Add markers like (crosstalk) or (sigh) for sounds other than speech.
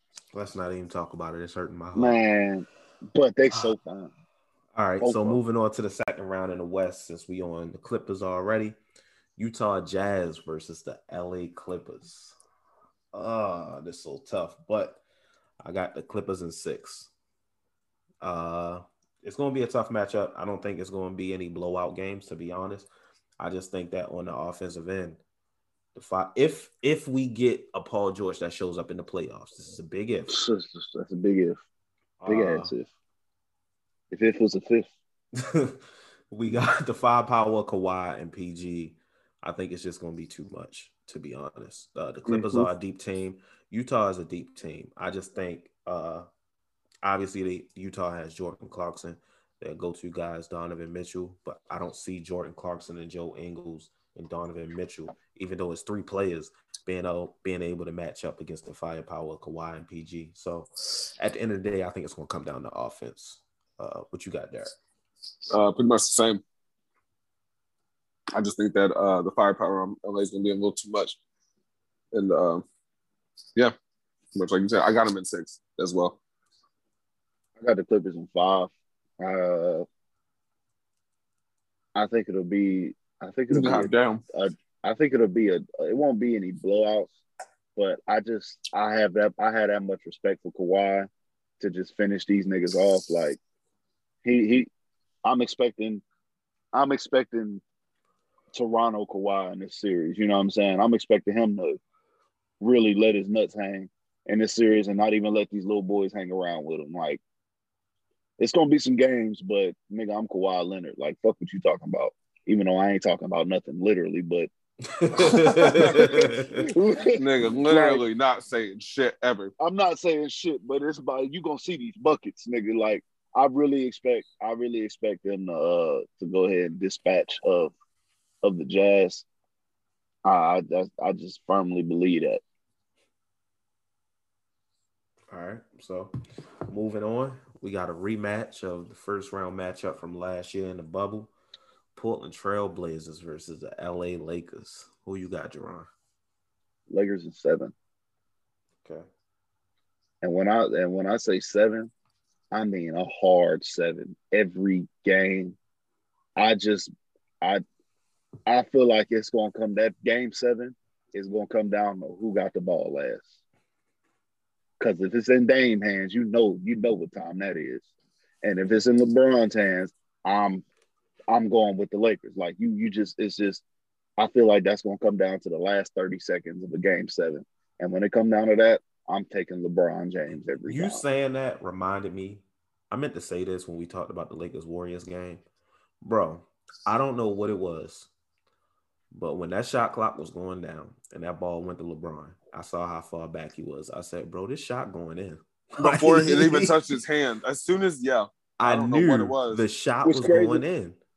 let's not even talk about it. It's hurting my heart. Man, but they so fine. All right, so moving on to the second round in the West, since we on the Clippers already, Utah Jazz versus the LA Clippers. Ah, this is so tough, but I got the Clippers in six. Uh, it's going to be a tough matchup. I don't think it's going to be any blowout games, to be honest. I just think that on the offensive end, the five, if if we get a Paul George that shows up in the playoffs, this is a big if. That's, a big if. Big Uh, ass if. If if was a fifth. (laughs) we got the five power Kawhi and PG. I think it's just going to be too much, to be honest. Uh, the Clippers Mhm. are a deep team. Utah is a deep team. I just think, uh, obviously, they, Utah has Jordan Clarkson, their go-to guys, Donovan Mitchell, but I don't see Jordan Clarkson and Joe Ingles and Donovan Mitchell, even though it's three players being able, being able to match up against the firepower, of Kawhi and PG. So, at the end of the day, I think it's going to come down to offense. Uh, what you got there? Uh, pretty much the same. I just think that uh, the firepower on LA is going to be a little too much. And uh, yeah, much like you said, I got him in six as well. I got the Clippers in five. Uh, I think it'll be. I think it'll be. God A. I think it'll be a. It won't be any blowouts, but I just I have that I had that much respect for Kawhi to just finish these niggas off. Like he he, I'm expecting, I'm expecting Toronto Kawhi in this series. You know what I'm saying? I'm expecting him to really let his nuts hang in this series and not even let these little boys hang around with him. Like it's gonna be some games, but nigga, I'm Kawhi Leonard. Like fuck what you talking about. Even though I ain't talking about nothing literally, but (laughs) Nigga, (laughs) literally not saying shit ever. I'm not saying shit, but it's about you gonna see these buckets, nigga. Like I really expect, I really expect them to uh, to go ahead and dispatch of of the Jazz. I I, I just firmly believe that. All right. So moving on, we got a rematch of the first round matchup from last year in the bubble. Portland Trailblazers versus the LA Lakers. Who you got, Jerron? Lakers in seven, Okay. and when I and when I say seven, I mean a hard seven every game. I just I I feel like it's gonna come that game seven is gonna come down to who got the ball last. Because if it's in Dame hands, you know you know what time that is, and if it's in LeBron's hands, I'm I'm going with the Lakers. Like you, you just it's just I feel like that's going to come down to the last 30 seconds of the game seven. And when it come down to that, I'm taking LeBron James every You time. saying that reminded me. I meant to say this when we talked about the Lakers Warriors game, bro. I don't know what it was, but when that shot clock was going down and that ball went to LeBron, I saw how far back he was. I said, bro, this shot going in (laughs) Before it even touched his hand, as soon as yeah, I, I knew what it was. the shot What's was going in.